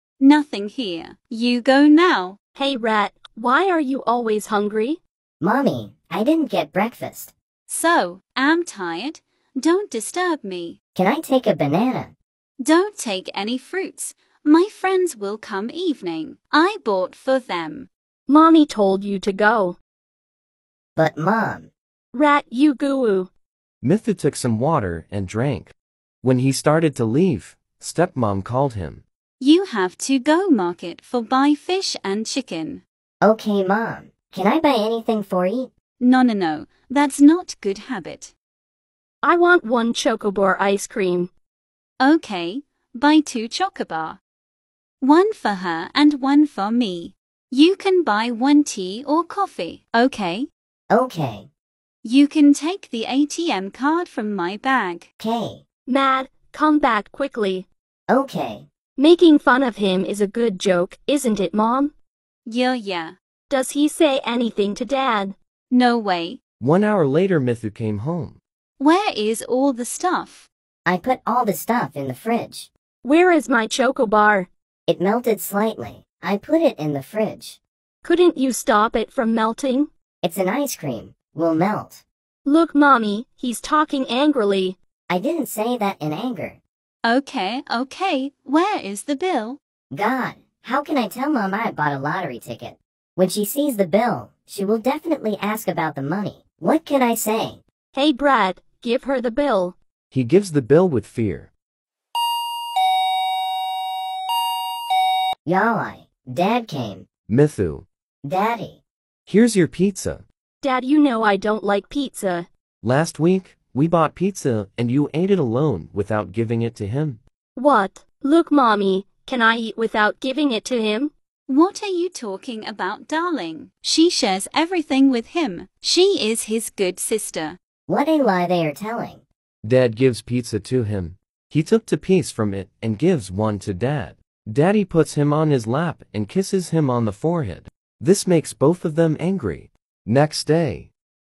Nothing here. You go now. Hey rat, why are you always hungry? Mommy, I didn't get breakfast. So, I'm tired. Don't disturb me. Can I take a banana? Don't take any fruits. My friends will come evening. I bought for them. Mommy told you to go. But Mom, Rat, you goo. Mithu took some water and drank. When he started to leave, stepmom called him. You have to go market for buy fish and chicken. okay Mom, can I buy anything for eat? No, no, no. That's not good habit. I want one chocobar ice cream. Okay, buy two chocobar. One for her and one for me. You can buy one tea or coffee, okay? Okay, You can take the ATM card from my bag. Okay. Mad, come back quickly. okay. Making fun of him is a good joke, isn't it, Mom? Yeah, yeah. Does he say anything to Dad? No way. One hour later Mithu came home. Where is all the stuff? I put all the stuff in the fridge. Where is my chocobar? It melted slightly. I put it in the fridge. Couldn't you stop it from melting? It's an ice cream. Will melt. Look, Mommy, he's talking angrily. I didn't say that in anger. Okay, okay. Where is the bill? God, how can I tell Mom I bought a lottery ticket? When she sees the bill, she will definitely ask about the money. What can I say? Hey, Brad, give her the bill. He gives the bill with fear. Yalai, Dad came. Mithu, Daddy, here's your pizza. Dad, you know I don't like pizza. Last week, we bought pizza and you ate it alone without giving it to him. What? Look, Mommy, can I eat without giving it to him? What are you talking about, darling? She shares everything with him. She is his good sister. what a lie they are telling. Dad gives pizza to him. He took two piece from it and gives one to Dad. Daddy puts him on his lap and kisses him on the forehead. This makes both of them angry. Next day,